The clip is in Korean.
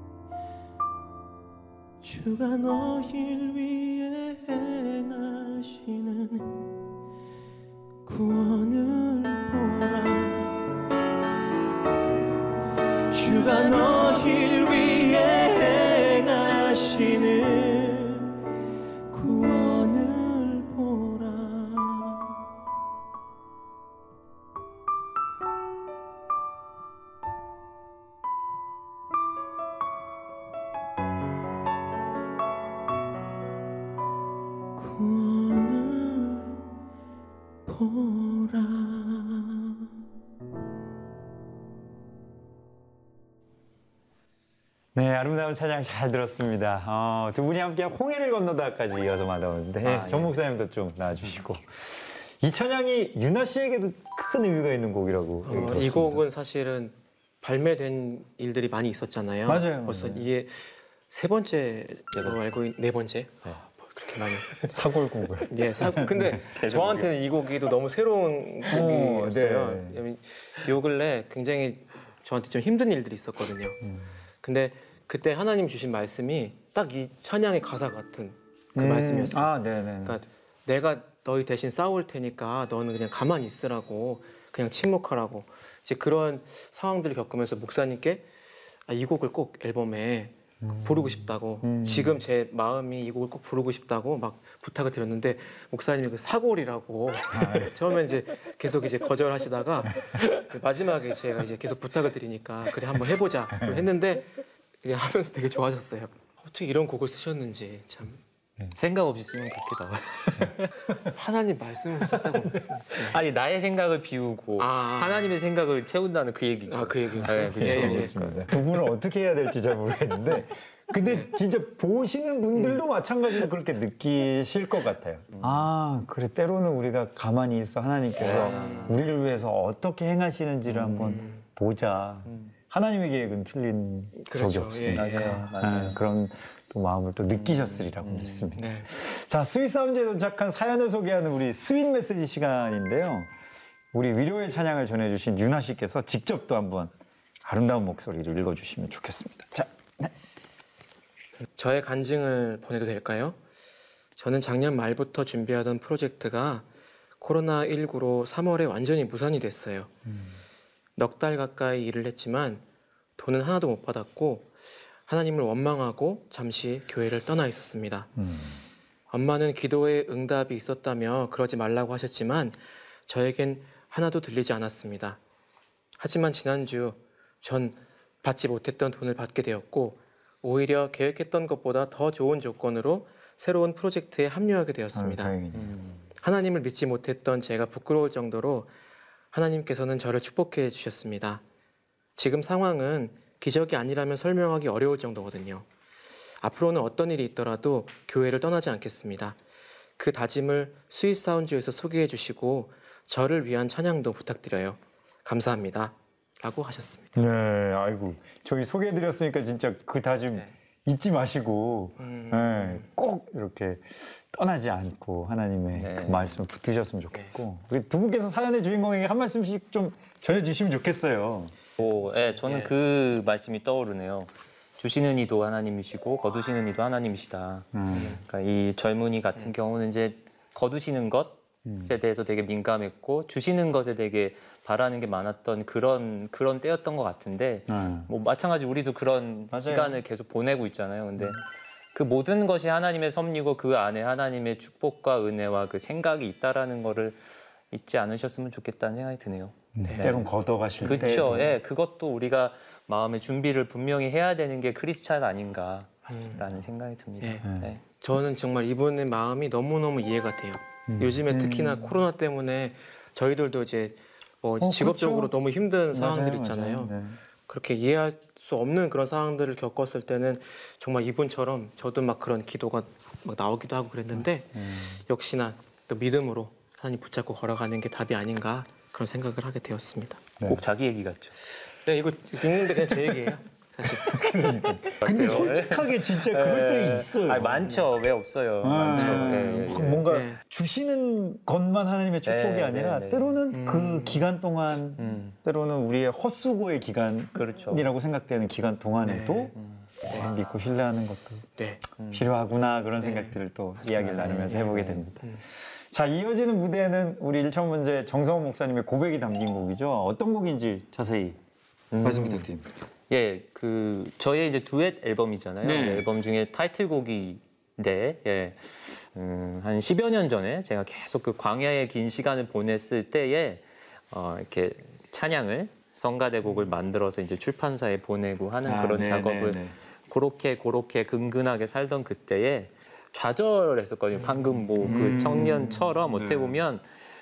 아름다운 찬양 잘 들었습니다. 어, 두 분이 함께 홍해를 건너다까지 이어서 만나오는데 아, 정 예. 목사님도 좀 나와주시고 이 찬양이 유나 씨에게도 큰 의미가 있는 곡이라고 어, 들었습니다. 이 곡은 사실은 발매된 일들이 많이 있었잖아요. 맞아요, 벌써 맞아요. 이게 세 번째로 알고 있, 네 번째. 아, 뭐 그렇게 많이. 사골곡을. 예, 사, 근데 저한테는 이 곡이 또 너무 새로운 곡이었어요. 네. 왜냐면 요 근래 굉장히 저한테 좀 힘든 일들이 있었거든요. 근데 그때 하나님 주신 말씀이 딱 이 찬양의 가사 같은 그 음, 말씀이었어요. 아, 네, 네. 그러니까 내가 너희 대신 싸울 테니까 너는 그냥 가만히 있으라고 그냥 침묵하라고 이제 그런 상황들을 겪으면서 목사님께 아, 이 곡을 꼭 앨범에 부르고 싶다고 음. 지금 제 마음이 이 곡을 꼭 부르고 싶다고 막 부탁을 드렸는데 목사님이 그 사골이라고 처음에 이제 계속 이제 거절하시다가 마지막에 제가 이제 계속 부탁을 드리니까 그래 한번 해보자 했는데 이게 하면서 되게 좋아하셨어요. 어떻게 이런 곡을 쓰셨는지 참 생각 없이 쓰면 그렇게 나와요. 하나님 말씀을 썼다고 말씀하셨어요. 아니 나의 생각을 비우고 아. 하나님의 생각을 채운다는 그 얘기죠. 아, 그 얘기였어요? 네, 그렇죠. 예, 예, 예. 두 분을 어떻게 해야 될지 잘 모르겠는데 근데 진짜 보시는 분들도 마찬가지로 그렇게 느끼실 것 같아요. 아 그래 때로는 우리가 가만히 있어 하나님께서 우리를 위해서 어떻게 행하시는지를 한번 보자. 하나님의 계획은 틀린 그렇죠. 적이 없으니까 예, 예. 맞아요. 아, 그런 또 마음을 또 느끼셨으리라고 믿습니다. 네. 자, 스윗 사운드에 도착한 사연을 소개하는 우리 스윗 메시지 시간인데요. 우리 위로의 찬양을 전해주신 유나 씨께서 직접 또 한번 아름다운 목소리를 읽어주시면 좋겠습니다. 자, 네. 저의 간증을 보내도 될까요? 저는 작년 말부터 준비하던 프로젝트가 코로나19로 3월에 완전히 무산이 됐어요. 넉 달 가까이 일을 했지만 돈은 하나도 못 받았고 하나님을 원망하고 잠시 교회를 떠나 있었습니다. 음, 엄마는 기도에 응답이 있었다며 그러지 말라고 하셨지만 저에겐 하나도 들리지 않았습니다. 하지만 지난주 전 받지 못했던 돈을 받게 되었고 오히려 계획했던 것보다 더 좋은 조건으로 새로운 프로젝트에 합류하게 아, 되었습니다. 다행이네요. 하나님을 믿지 못했던 제가 부끄러울 정도로 하나님께서는 저를 축복해 주셨습니다. 지금 상황은 기적이 아니라면 설명하기 어려울 정도거든요. 앞으로는 어떤 일이 있더라도 교회를 떠나지 않겠습니다. 그 다짐을 스윗 사운드에서 소개해 주시고 저를 위한 찬양도 부탁드려요. 감사합니다. 라고 하셨습니다. 네, 아이고 저희 소개해 드렸으니까 진짜 그 다짐 네. 잊지 마시고 음. 네, 꼭 이렇게 떠나지 않고 하나님의 네. 그 말씀을 붙드셨으면 좋겠고 우리 두 분께서 사연의 주인공에게 한 말씀씩 좀 전해주시면 좋겠어요. 오, 예, 저는 예. 그 말씀이 떠오르네요. 주시는 이도 하나님이시고 거두시는 이도 하나님이시다. 음. 그러니까 이 젊은이 같은 경우는 이제 거두시는 것것 에 대해서 되게 민감했고 주시는 것에 되게 바라는 게 많았던 그런 그런 때였던 것 같은데 음. 뭐 마찬가지 우리도 그런 맞아요. 시간을 계속 보내고 있잖아요. 근데 그 모든 것이 하나님의 섭리고 그 안에 하나님의 축복과 은혜와 그 생각이 있다라는 거를 잊지 않으셨으면 좋겠다는 생각이 드네요. 네. 때론 걷어가실 때. 그렇죠. 예, 그것도 우리가 마음의 준비를 분명히 해야 되는 게 크리스찬 아닌가라는 생각이 듭니다. 예. 네. 저는 정말 이분의 마음이 너무너무 이해가 돼요. 음. 요즘에 특히나 코로나 때문에 저희들도 이제 뭐 어, 직업적으로 그렇죠. 너무 힘든 상황들이 맞아요, 있잖아요. 맞아요. 네. 그렇게 이해할 수 없는 그런 상황들을 겪었을 때는 정말 이분처럼 저도 막 그런 기도가 막 나오기도 하고 그랬는데 음. 역시나 또 믿음으로 하나님 붙잡고 걸어가는 게 답이 아닌가 그런 생각을 하게 되었습니다. 네. 꼭 자기 얘기 같죠. 네, 이거 읽는데 그냥 제 얘기예요. 사실. 근데 솔직하게 진짜 그럴 때 있어요. 아 많죠. 왜 없어요? 아, 많죠. 음. 예, 예, 확 예. 뭔가 네. 주시는 것만 하나님의 축복이 네, 아니라 네, 네. 때로는 음. 그 기간 동안 음, 때로는 우리의 헛수고의 기간이라고 그렇죠. 생각되는 기간 동안에도 네. 음, 어, 믿고 신뢰하는 것도 네. 필요하구나 그런 네. 생각들을 또 맞습니다. 이야기를 나누면서 네, 해보게 네. 됩니다. 음. 자 이어지는 무대는 우리 일천 문제 정성훈 목사님의 고백이 담긴 곡이죠. 어떤 곡인지 자세히 음. 말씀 부탁드립니다. 예, 그 저의 이제 두엣 앨범이잖아요. 네. 네, 앨범 중에 타이틀곡인데, 예, 음, 한 10여 년 전에 제가 계속 그 광야의 긴 시간을 보냈을 때에 어, 이렇게 찬양을 성가대곡을 만들어서 이제 출판사에 보내고 하는 아, 그런 네, 작업을 네, 네. 그렇게 그렇게 근근하게 살던 그때에 좌절했었거든요. 방금 뭐그 음. 청년처럼 어떻게 네. 보면